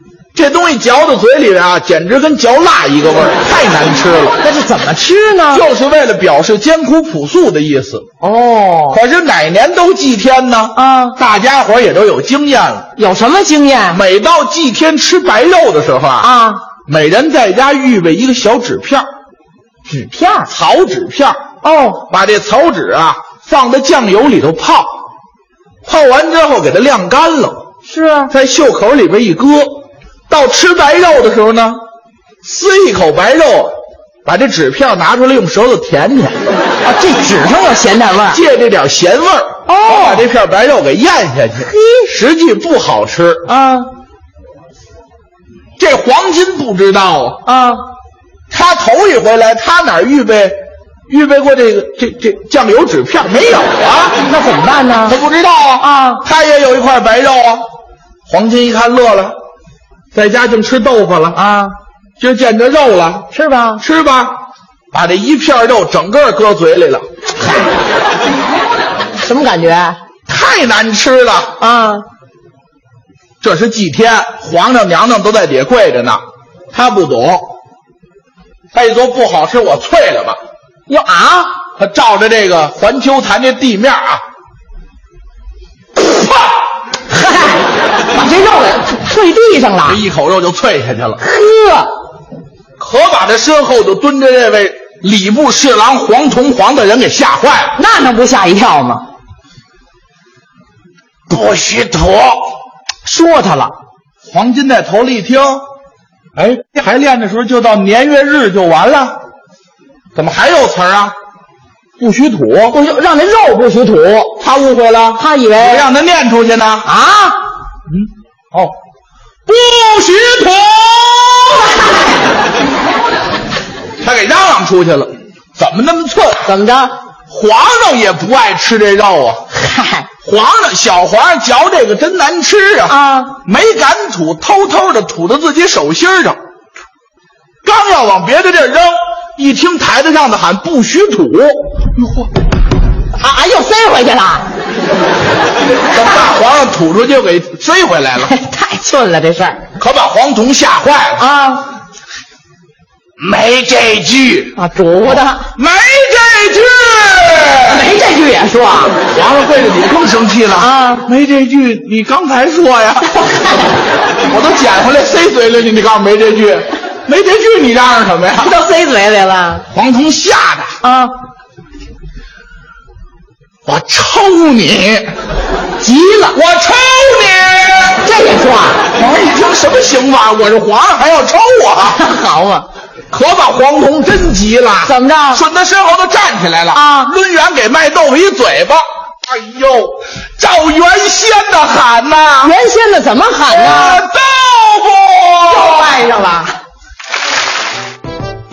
这东西嚼到嘴里边啊，简直跟嚼蜡一个味儿，太难吃了。那是怎么吃呢？就是为了表示艰苦朴素的意思。哦，可是哪年都祭天呢？啊大家伙儿也都有经验了。有什么经验每到祭天吃白肉的时候啊，啊？每人在家预备一个小纸片儿，纸片儿草纸片儿哦，把这草纸啊放在酱油里头泡，泡完之后给它晾干了，是啊，在袖口里边一搁。到吃白肉的时候呢，撕一口白肉，把这纸片拿出来，用舌头舔舔，啊这纸上有咸淡味儿，借这点咸味儿，哦把这片白肉给咽下去。实际不好吃。啊这黄金不知道啊，啊，他头一回来，他哪儿预备预备过这个这这酱油纸片没有啊？那怎么办呢他？不知道啊啊他也有一块白肉啊。黄金一看乐了，在家净吃豆腐了啊，啊，今儿见着肉了，吃吧，吃吧，把这一片肉整个搁嘴里了，什么感觉太难吃了。啊？这是祭天，皇上娘娘都在底下跪着呢，他不懂，他一说不好吃，我啐了吧。哟啊，他照着这个环球坛这地面啊，啪，嗨，把这肉给碎地上了这，一口肉就啐下去了。呵，可把他身后就蹲着这位礼部侍郎黄同黄的人给吓坏了。那能不吓一跳吗？不许妥！说他了，黄金在头里一听，哎，排练的时候就到年月日就完了，怎么还有词儿啊？不许妥！不许让那肉不许吐，他误会了，他以我为让他念出去呢。啊，哦，不许妥！ 他给嚷嚷出去了，怎么那么寸？怎么着？皇上也不爱吃这肉啊！嗨皇上小皇上嚼这个真难吃啊！啊，没敢吐，偷偷的吐到自己手心上。刚要往别的地儿扔，一听台子上的喊“不许吐”，哟嚯，啊啊，又塞回去了。把大皇上吐出去又给追回来 了，太寸了这事儿可把黄铜吓坏了。啊没这句，啊，嘱的没这句，没这句也说啊，皇上跪着你更生气了啊！没这句，你刚才说 呀，我都捡回来塞嘴里去，你告诉我没这句，没这句你嚷嚷什么呀？都塞嘴里了黄铜吓得啊，我抽你，急了，我抽你！这也说啊，皇上一听什么刑法？我是皇上还要抽我？ 好嘛，可把黄铜真急了，怎么着顺他身后都站起来了啊抡圆给麦豆腐一嘴巴。哎呦，照原先的喊呐、啊原先的怎么喊我呢？豆腐啊又按上了，